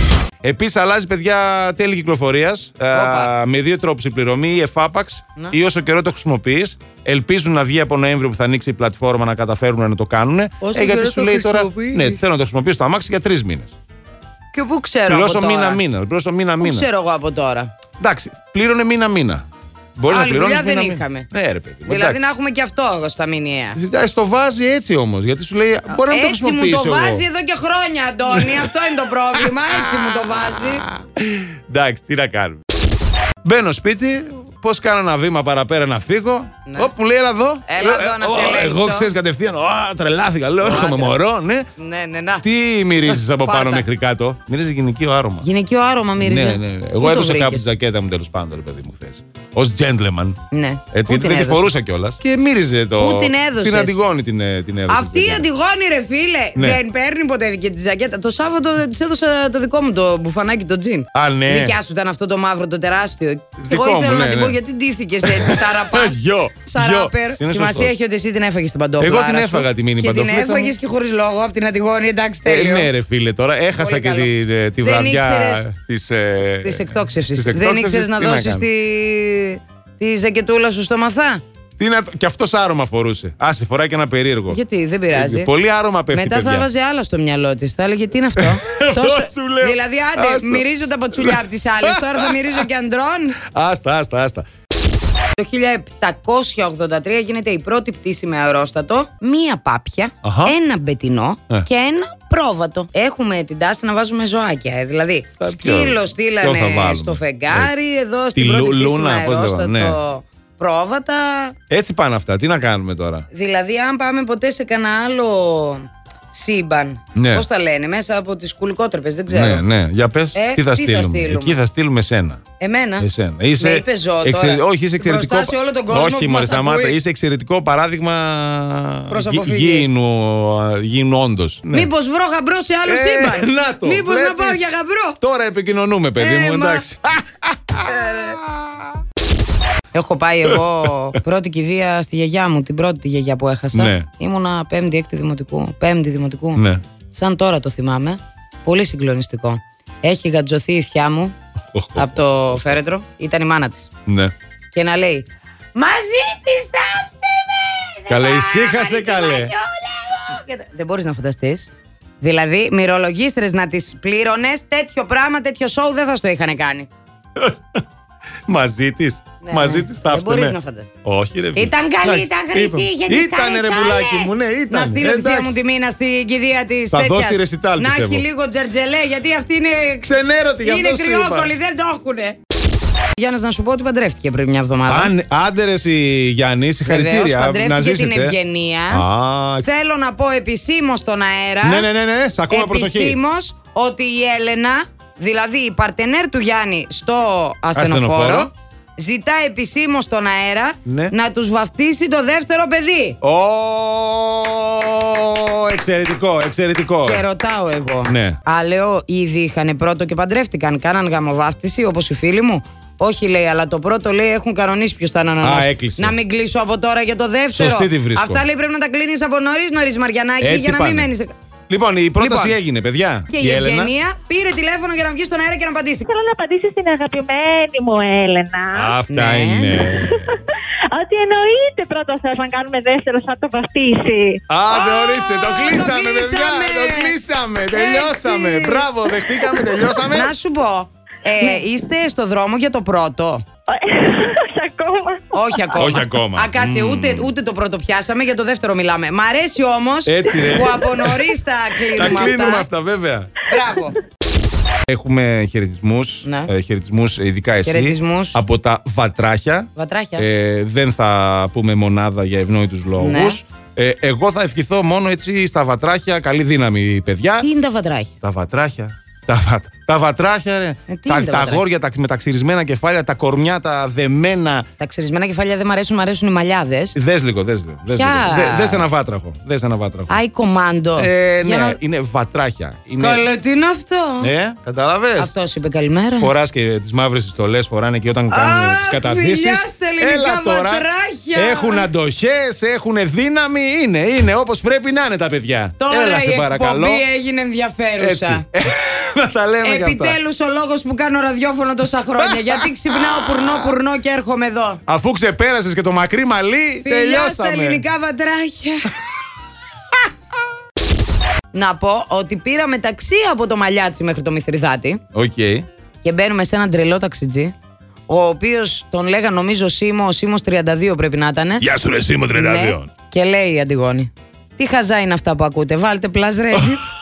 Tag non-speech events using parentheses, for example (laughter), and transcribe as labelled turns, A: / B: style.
A: Επίση, αλλάζει παιδιά τέλη κυκλοφορία.
B: Όπα. Ναι.
A: Με δύο τρόπου. Η πληρωμή ή εφάπαξ ή όσο καιρό το χρησιμοποιεί. Ελπίζουν να βγει από Νοέμβριο που θα ανοίξει η πλατφόρμα να καταφέρουν να το Ε, κάνουν.
B: Όσο καιρό το χρησιμοποιείς.
A: Ναι, θέλω να το χρησιμοποιήσω στο αμάξι για τρει μήνε.
B: Και πού ξέρω
A: Πληρώσω
B: από τώρα.
A: μήνα-μήνα. Πληρώσω
B: Πού
A: μήνα-μήνα.
B: ξέρω εγώ από τώρα.
A: Εντάξει, πλήρωνε μήνα-μήνα. Μπορεί
B: Άλλη
A: πληρώνεις
B: δουλειά δεν
A: μήνα-μήνα.
B: είχαμε.
A: Ναι, ρε παιδί. μου,
B: Δηλαδή
A: εντάξει.
B: να έχουμε και αυτό εδώ στα μηνιαία.
A: Ζητάει, το βάζει έτσι όμω. Γιατί σου λέει, μπορεί να μην το
B: Έτσι μου
A: χρησιμοποιήσω.
B: το
A: εγώ.
B: βάζει εδώ και χρόνια, Αντώνη. αυτό είναι το πρόβλημα. Έτσι μου το βάζει.
A: Εντάξει, τι να κάνουμε. Μπαίνω σπίτι, πώ κάνω ένα βήμα παραπέρα να φύγω.
B: Ναι.
A: Όπου λέει, έλα εδώ.
B: Έλα εδώ
A: Ε,
B: να σε
A: ω,
B: ελέγξω.
A: Εγώ ξέρει κατευθείαν, α, τρελάθηκα. Λέω, έρχομαι
B: άντρας.
A: μωρό, ναι.
B: Ναι, ναι, να.
A: Τι μυρίζει από πάνω
B: Πάρτα.
A: μέχρι κάτω. Μυρίζει γυναικείο άρωμα.
B: Γυναικείο άρωμα μύριζε.
A: Ναι, ναι.
B: Πού
A: Εγώ
B: το
A: έδωσα
B: βρήκες?
A: κάπου τη ζακέτα μου τέλο πάντων, ρε παιδί μου, χθε. Ω gentleman.
B: Ναι.
A: Έτσι,
B: Πού
A: γιατί
B: την
A: δεν τη
B: έδωσες?
A: φορούσα κιόλα. Και μύριζε το.
B: Πού την έδωσες?
A: Την Αντιγόνη την, ε, την έδωσα.
B: Αυτή η Αντιγόνη, ρε φίλε,
A: Ναι.
B: δεν παίρνει ποτέ και τη ζακέτα. Το Σάββατο τη έδωσα το δικό μου το μπουφανάκι, το τζιν.
A: Α, ναι.
B: Δικιά σου ήταν αυτό το μαύρο, το τεράστιο.
A: Δικό
B: Εγώ
A: μου,
B: ήθελα
A: ναι,
B: να την
A: ναι.
B: πω γιατί ντύθηκε έτσι,
A: (laughs)
B: σαραπά.
A: Ε, Γιο, γιο.
B: Σαράπερ.
A: Είναι
B: Σημασία
A: σωστός.
B: έχει ότι εσύ την έφαγε την παντόφλα.
A: Εγώ την
B: άρα σου.
A: έφαγα τη μίνι
B: Και
A: παντόφλα,
B: την
A: ήταν-
B: έφαγε και χωρί λόγο από την Αντιγόνη, εντάξει,
A: Ε,
B: τέλειο.
A: ναι, ρε φίλε, τώρα έχασα
B: Πολύ
A: και
B: καλό.
A: τη, ε, τη
B: Δεν
A: βραδιά
B: ήξερες
A: τη. Ε,
B: Τη εκτόξευση.
A: της
B: Δεν
A: εκτόξευσης,
B: ήξερε να
A: τι
B: δώσει
A: κάνω.
B: τη... τη ζακετούλα σου στο μαθά.
A: Τι να... Και αυτό άρωμα φορούσε. Α, σε φοράει και ένα περίεργο.
B: Γιατί δεν πειράζει.
A: Ε, Πολύ άρωμα πέφτει.
B: Μετά
A: παιδιά.
B: θα βάζε άλλα στο μυαλό τη. Θα έλεγε τι είναι αυτό.
A: (laughs) Εγώ σου λέω.
B: Δηλαδή, άντε,
A: Άστο.
B: μυρίζω τα πατσουλιά από τι άλλε.
A: (laughs)
B: Τώρα θα μυρίζω και αντρών.
A: Άστα, άστα, άστα.
B: Το 1783 γίνεται η πρώτη πτήση με αερόστατο. Μία πάπια,
A: Αχα.
B: ένα μπετινό
A: Ε.
B: και ένα πρόβατο. Έχουμε την τάση να βάζουμε ζωάκια. ε, Δηλαδή,
A: Στα πιο-
B: σκύλο στείλανε
A: ποιο θα βάλουμε. Ε,
B: στο φεγγάρι, εδώ στην
A: Τη
B: πρώτη
A: Λου-
B: πτήση με
A: Λούνα, πώς ναι. το
B: αερόστατο.
A: λένε,
B: Πρόβατα,
A: Έτσι πάνε αυτά. Τι να κάνουμε τώρα.
B: Δηλαδή, αν πάμε ποτέ σε κανένα άλλο σύμπαν,
A: Ναι.
B: πώς τα λένε, μέσα από τις κουλικότρεπες, δεν ξέρω.
A: Ναι, ναι. Για πε,
B: Ε,
A: τι, θα,
B: τι θα
A: στείλουμε.
B: στείλουμε.
A: Εκεί θα στείλουμε σένα.
B: Εμένα.
A: Εσένα. Είσαι,
B: Με είπε ζώο
A: εξαιρε-
B: τώρα.
A: Όχι, είσαι εξαιρετικό.
B: Μπροστά σε όλο τον κόσμο
A: όχι,
B: που
A: μωρέ,
B: μας
A: σταμάτα.
B: ακούει.
A: Είσαι εξαιρετικό παράδειγμα
B: Προς
A: γη-
B: αποφυγή.
A: γήινου, α, γήινου όντως. Ναι.
B: Μήπως βρω γαμπρό σε άλλο σύμπαν.
A: Ε, να το,
B: Μήπως να
A: βλέπεις.
B: πάω για γαμπρό.
A: Τώρα επικοινωνούμε, παιδί
B: Ε,
A: μου,
B: μα. Ε,
A: εντάξει.
B: Έχω πάει εγώ πρώτη κηδεία στη γιαγιά μου, την πρώτη τη γιαγιά που έχασα.
A: Ναι.
B: Ήμουνα πέμπτη, έκτη δημοτικού. Πέμπτη δημοτικού.
A: ναι.
B: Σαν τώρα το θυμάμαι. Πολύ συγκλονιστικό. Έχει γατζωθεί η θιά μου από το φέρετρο. Ήταν η μάνα της.
A: ναι.
B: και να λέει Μαζί τη θάψτε με! Δεν
A: Καλέ,
B: θα
A: ησύχασε,
B: βάλεις τη
A: καλέ.
B: μανιόλα μου!» Και τα- Δεν μπορεί να φανταστεί. Δηλαδή, μυρολογίστρε να τι πλήρωνε, τέτοιο πράγμα, τέτοιο σοου δεν θα στο είχαν κάνει.
A: Μαζί τη.
B: Ναι.
A: Μαζί τη τα
B: Δεν μπορείς
A: ναι.
B: να φανταστείς.
A: Όχι, ρε. φίλε.
B: Ήταν καλή,
A: Εντάξει,
B: ήταν χρυσή, είχε τις
A: Ήτανε, ρε
B: καλές
A: πουλάκι
B: άλλες.
A: μου, ναι, ήταν.
B: Να στείλω τη θεία μου τη μήνα στην κηδεία τη.
A: Θα δώσει ρεσιτάλ,
B: Να
A: πιστεύω.
B: έχει λίγο τζερτζελέ, γιατί αυτή είναι.
A: Ξενέρωτη, γι'
B: Είναι
A: αυτό σου είπα.
B: κρυόκολλη, δεν το έχουνε. Γιάννη, να σου πω ότι παντρεύτηκε πριν μια εβδομάδα.
A: Αν, άντε ρε συ, Γιάννη,
B: Βεβαίως,
A: συγχαρητήρια. Να
B: παντρεύτηκε
A: ζήσετε.
B: την Ευγενία.
A: Α,
B: Θέλω να πω επισήμω στον αέρα.
A: ναι, ναι, ναι, ναι, σε ακούω με προσοχή.
B: επισήμως ότι η Έλενα, δηλαδή η παρτενέρ του Γιάννη στο ασθενοφόρο,
A: Ασθενοφόρο.
B: ζητά επισήμω στον αέρα
A: Ναι.
B: να τους βαφτίσει το δεύτερο παιδί.
A: Ω, εξαιρετικό, εξαιρετικό.
B: Και ρωτάω εγώ.
A: Ναι.
B: Α, λέω, ήδη είχαν πρώτο και παντρεύτηκαν. Κάναν γαμοβάφτιση όπω οι φίλοι μου. Όχι, λέει, αλλά το πρώτο λέει έχουν κανονίσει ποιο θα ανανεώσει.
A: Α, έκλεισε.
B: Να μην κλείσω από τώρα για το δεύτερο.
A: Σωστή τη βρίσκω.
B: Αυτά λέει πρέπει να τα κλείνει από νωρί νωρί, Μαριανάκη,
A: Έτσι
B: για να μην
A: πάνε.
B: μένει.
A: Λοιπόν, η πρόταση
B: Λοιπόν.
A: έγινε, παιδιά.
B: Και η, Ευγενία πήρε τηλέφωνο για να βγει στον αέρα και να απαντήσει.
C: Θέλω να απαντήσω στην αγαπημένη μου Έλενα.
A: Αυτά
B: Ναι. (laughs)
A: είναι.
C: Ότι εννοείται πρώτο Θεός αν κάνουμε δεύτερο να το βαφτίσει.
A: Άντε,
B: Α,
A: ορίστε, το
B: το
A: κλείσαμε, παιδιά.
B: κλείσαμε.
A: Το κλείσαμε,
B: Έτσι.
A: τελειώσαμε. Μπράβο, δεχτήκαμε, τελειώσαμε.
B: Να σου πω, ε, είστε στο δρόμο για το πρώτο.
C: Όχι (laughs) ακόμα.
B: Όχι ακόμα.
A: Όχι ακόμα.
B: Α, κάτσε,
A: Μμμ.
B: ούτε, ούτε το πρώτο πιάσαμε, για το δεύτερο μιλάμε. Μ' αρέσει όμω
A: Έτσι, ρε.
B: που από νωρί τα
A: Τα
B: κλείνουμε
A: κλείνουμε αυτά, βέβαια.
B: Μπράβο.
A: Έχουμε χαιρετισμού.
B: Ναι.
A: Ε, χαιρετισμού, ειδικά εσύ.
B: Χαιρετισμούς.
A: Από τα βατράχια.
B: Βατράχια.
A: Ε, δεν θα πούμε μονάδα για ευνόητου λόγου.
B: Ναι.
A: Ε, εγώ θα ευχηθώ μόνο έτσι στα βατράχια. Καλή δύναμη, παιδιά.
B: Τι είναι τα βατράχια.
A: Τα βατράχια Τα, βα- τα βατράχια, ρε.
B: Ε, τι
A: τα,
B: είναι τα
A: τα
B: βατράχια?
A: αγόρια, τα μεταξυρισμένα κεφάλια, τα κορμιά, τα δεμένα.
B: Τα ξυρισμένα κεφάλια δεν μ' αρέσουν, μ' αρέσουν οι μαλλιάδε.
A: Δε λίγο, δε λίγο. Δες
B: Ποια?
A: λίγο. Δε- δες ένα βάτραχο. Δες ένα βάτραχο.
B: Άι κομμάντο.
A: Ε, ναι, είναι βατράχια. Είναι...
B: Καλό, τι είναι αυτό.
A: Ε, κατάλαβε.
B: Αυτό είπε καλημέρα.
A: Φορά και τι μαύρε ιστολέ, φοράνε και όταν κάνουν
B: Αχ,
A: τι καταθήσει.
B: φιλιά στα ελληνικά βατράχια.
A: Έχουν αντοχέ, έχουν δύναμη. Είναι, είναι όπω πρέπει να είναι τα παιδιά.
B: Τώρα
A: Έλα,
B: η
A: σε παρακαλώ.
B: εκπομπή έγινε ενδιαφέρουσα.
A: Έτσι. (laughs) να τα λέμε και αυτά.
B: Επιτέλου ο λόγο που κάνω ραδιόφωνο τόσα
A: (laughs)
B: χρόνια. Γιατί ξυπνάω πουρνό πουρνό και έρχομαι εδώ.
A: Αφού ξεπέρασε και το μακρύ μαλλί,
B: Φιλιά στα
A: τελειώσαμε.
B: ελληνικά βατράχια.
A: (laughs)
B: Να πω ότι πήραμε ταξί από το Μαλιάτσι μέχρι το Μηθριδάτη
A: Οκ.
B: και μπαίνουμε σε έναν τρελό ταξιτζή, ο οποίο τον λέγανε νομίζω Σίμω, ο Σίμω 32 πρέπει να ήταν.
A: Γεια σου, ρε Σίμω 32.
B: Ναι. Και λέει η Αντιγόνη. Τι χαζά είναι αυτά που ακούτε. Βάλτε πλαζρέντι.
A: (laughs)